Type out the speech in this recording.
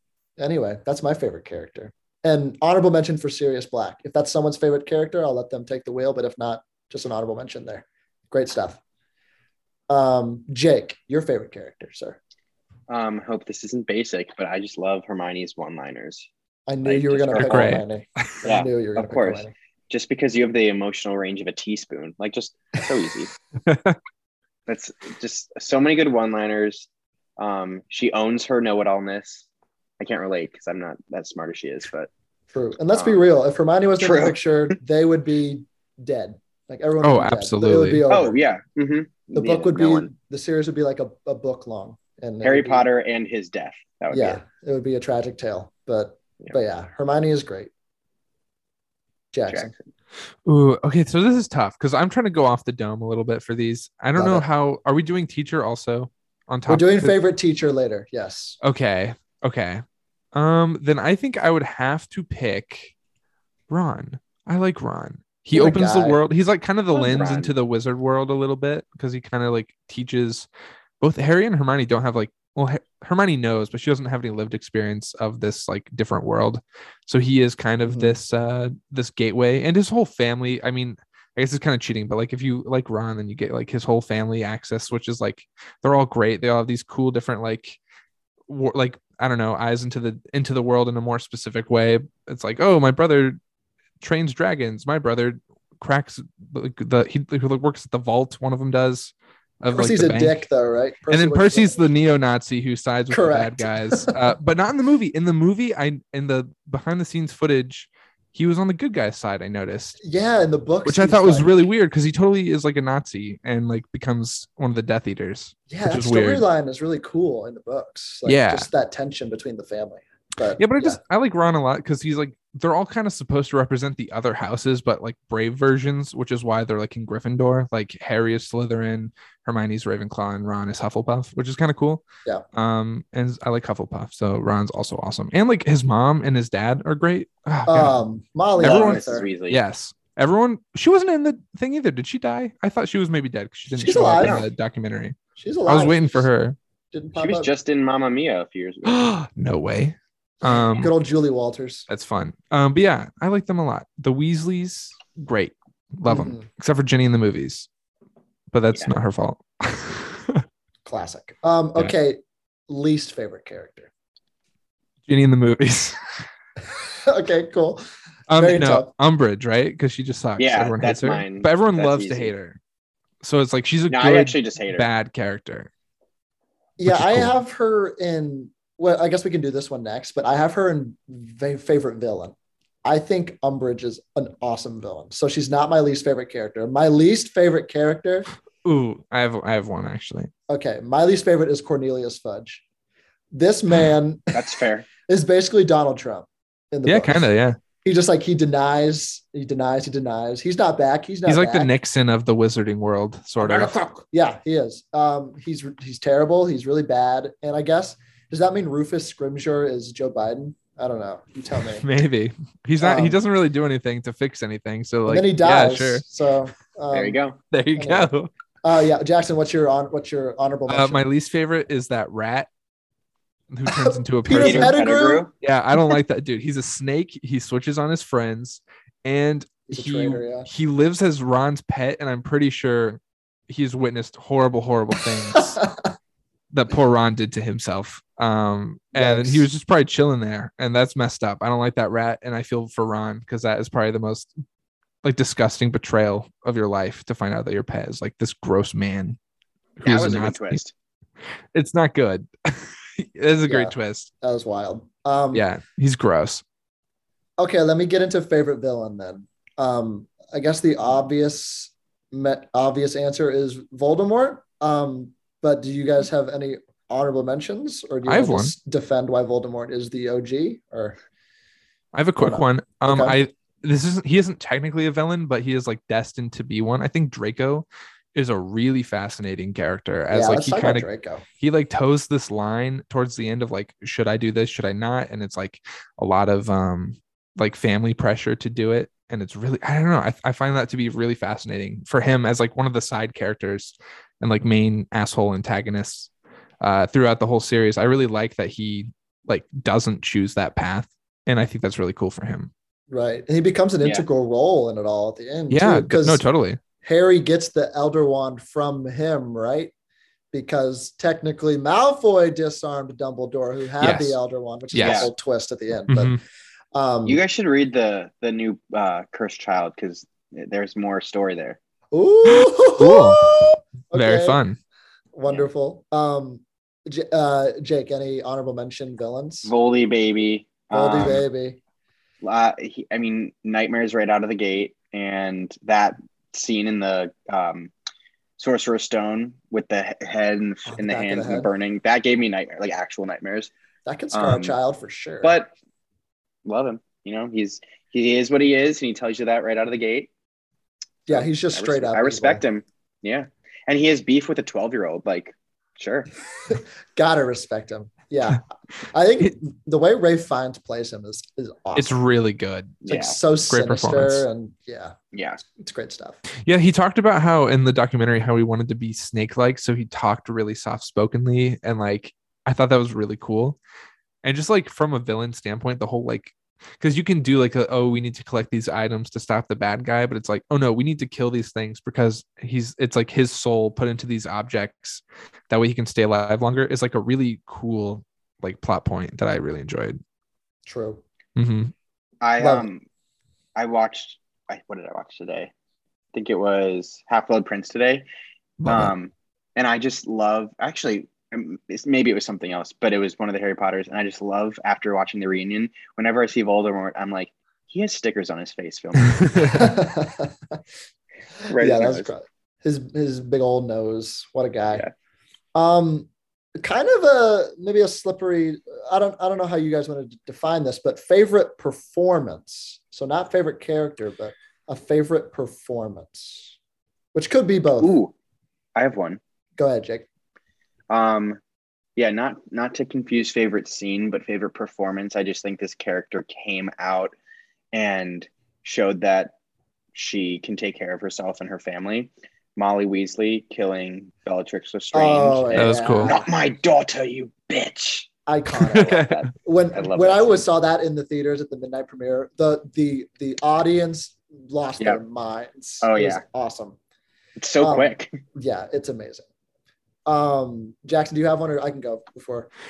Anyway, that's my favorite character. And honorable mention for Sirius Black. If that's someone's favorite character, I'll let them take the wheel. But if not, just an honorable mention there. Great stuff. Um, Jake, your favorite character, sir. Um, hope this isn't basic, but I just love Hermione's one-liners. I knew Like, you were just going to her pick great. Hermione. I Yeah. knew you were going to of pick course. Hermione. Just because you have the emotional range of a teaspoon, like just so easy. That's just so many good one-liners. Um, she owns her know-it-allness. I can't relate because I'm not that smart as she is, but True. And let's be Um, real. If Hermione was in the true. picture, they would be dead. Like everyone. would Oh, be dead. It would absolutely. be over. oh yeah, hmm The book would be the series would be like a, a book long. And it Harry would be- Potter and his death. That would yeah, be it. would be a tragic tale. But Yeah. but yeah, Hermione is great. it. Jackson. Ooh, okay so this is tough because i'm trying to go off the dome a little bit for these i don't Love know it. how are we doing teacher also on top We're doing because- favorite teacher later. Yes. okay okay um then i think i would have to pick ron i like ron he What a opens the guy. world he's like kind of the Love lens Ron. into the wizard world a little bit because he kind of like teaches both harry and hermione don't have like well Her- hermione knows but she doesn't have any lived experience of this like different world so he is kind of Mhm. this uh this gateway and his whole family i mean i guess it's kind of cheating but like if you like ron then you get like his whole family access which is like they're all great they all have these cool different like war, like I don't know, eyes into the into the world in a more specific way. It's like, oh, my brother trains dragons. My brother cracks like the he like, works at the vault. One of them does. Of, like, Percy's the a bank. dick, though, right? and Percy then was a Percy's dick. the neo-Nazi who sides with Correct. the bad guys, uh, but not in the movie. In the movie, I in the behind-the-scenes footage, he was on the good guy's side. I noticed, yeah in the books, which I he's thought was like- really weird because he totally is like a Nazi and like becomes one of the Death Eaters. yeah. which That is weird. storyline is really cool in the books. Like, Yeah. just that tension between the family. But Yeah, but I just I like Ron a lot because he's like they're all kind of supposed to represent the other houses, but like brave versions, which is why they're like in Gryffindor. Like Harry is Slytherin, Hermione's Ravenclaw, and Ron is Hufflepuff, which is kind of cool. Yeah. Um, and I like Hufflepuff, so Ron's also awesome, and like his mom and his dad are great. Ah, God. um, Molly Everyone- Mrs. Arthur. Weasley. yes, everyone. She wasn't in the thing either. Did she die? I thought she was maybe dead because she didn't She's show up alive. in the documentary. She's I alive. was waiting for her. Didn't pop She was up. just in Mamma Mia a few years ago. no way. Um, good old Julie Walters. That's fun. Um, but yeah, I like them a lot. The Weasleys, great, love them. Mhm. Except for Ginny in the movies, but that's Yeah. not her fault. Classic. Um, Yeah. okay, least favorite character. Ginny in the movies. okay, cool. Um, Very no, tough. Umbridge, right? Because she just sucks. Yeah, everyone that's hates her, mine. but everyone That's loves to easy. hate her. So it's like she's a No, good I actually just hate her. bad character. Yeah, Which is I cool. have her in. Well, I guess we can do this one next, but I have her in va- favorite villain. I think Umbridge is an awesome villain. So she's not my least favorite character. My least favorite character, Ooh, I have I have one actually. okay, my least favorite is Cornelius Fudge. This man That's fair. is basically Donald Trump. In the Yeah, books. kind of. Yeah, He just like he denies, he denies, he denies. He's not back. He's not. he's like the back. Nixon of the wizarding world, sort of. Yeah, he is. Um, he's he's terrible. He's really bad. And I guess does that mean Rufus Scrimgeour is Joe Biden? I don't know. You tell me. Maybe he's not. he Um, doesn't really do anything to fix anything. So and like, then he dies. yeah, sure. So um, there you go. There you Anyway. go. Oh yeah, Jackson. What's your on? What's your honorable? Uh, mention? my least favorite is that rat who turns into a Peter person. Pettigrew? Yeah, I don't like that dude. He's a snake. He switches on his friends, and He's a he traitor, yeah. he lives as Ron's pet. And I'm pretty sure he's witnessed horrible, horrible things that poor Ron did to himself. Um, and he Yikes. was just probably chilling there, and that's messed up. I don't like that rat, and I feel for Ron because that is probably the most like disgusting betrayal of your life to find out that your pet is like this gross man. who That is was a good Nazi twist. it's not good. it's a great Yeah. twist. that was wild. Um, Yeah, he's gross. Okay, let me get into favorite villain then. Um, I guess the obvious me- obvious answer is Voldemort. Um, but do you guys have any honorable mentions, or do you I have wanna just defend why Voldemort is the OG? Or I have a quick Hold one. Um, Okay. I this isn't he isn't technically a villain, but he is like destined to be one. I think Draco is a really fascinating character as yeah, like let's he talk about kind of Draco. he like toes this line towards the end of like should i do this should i not and it's like a lot of um like family pressure to do it and it's really i don't know i, I find that to be really fascinating for him as like one of the side characters and like main asshole antagonists uh throughout the whole series i really like that he like doesn't choose that path and i think that's really cool for him Right, and he becomes an Yeah. integral role in it all at the end. yeah because no totally Harry gets the Elder Wand from him, right? Because technically Malfoy disarmed Dumbledore, who had Yes. the Elder Wand, which is Yes. the whole twist at the end. Mhm. But um, You guys should read the the new uh, Cursed Child because there's more story there. ooh, Cool. Okay, very fun wonderful. Um, J- uh, Jake, any honorable mention villains? Voldy baby. Voldy um, baby. uh, he, I mean, nightmares right out of the gate, and that scene in the um, Sorcerer's Stone with the he- head and, Oh, the and the back of the hands and the head. burning that gave me nightmare, like actual nightmares. That could scar um, a child for sure. But love him, you know. He's he is what he is, and he tells you that right out of the gate. yeah, he's just I straight res- up. I respect him. Yeah, and he has beef with a twelve-year-old. Like, sure. Gotta respect him. Yeah, I think the way Ray Fiennes plays him is is awesome. it's really good It's, like yeah. so performance. sinister and yeah, Yeah. it's great stuff. Yeah, he talked about how in the documentary how he wanted to be snake like, so he talked really soft spokenly, and like I thought that was really cool. And just like from a villain standpoint, the whole like because you can do like a, oh we need to collect these items to stop the bad guy, but it's like oh no we need to kill these things because he's it's like his soul put into these objects that way he can stay alive longer is like a really cool like plot point that I really enjoyed. True. hmm I Love it. um, I watched. I what did I watch today? I think it was Half Blood Prince today. Um, and I just love. Actually, um, it's, maybe it was something else, but it was one of the Harry Potters. And I just love after watching the reunion. Whenever I see Voldemort, I'm like, he has stickers on his face. Film. Right yeah, in that's his- cr- his his big old nose. What a guy. Yeah. Um, kind of a maybe a slippery. I don't I don't know how you guys want to define this, but favorite performance. So not favorite character, but a favorite performance, which could be both. Ooh, I have one. Go ahead, Jake. Um, yeah, not not to confuse favorite scene, but favorite performance. I just think this character came out and showed that she can take care of herself and her family. Molly Weasley killing Bellatrix Lestrange. Oh, and- That was cool. Not my daughter, you bitch. Iconic. That- when I love when that I always scene. saw that in the theaters at the midnight premiere, the the the audience lost Yeah. their minds. Oh, It was yeah. awesome. It's so Um, quick. Yeah, it's amazing. Um, Jackson, do you have one, or I can go before?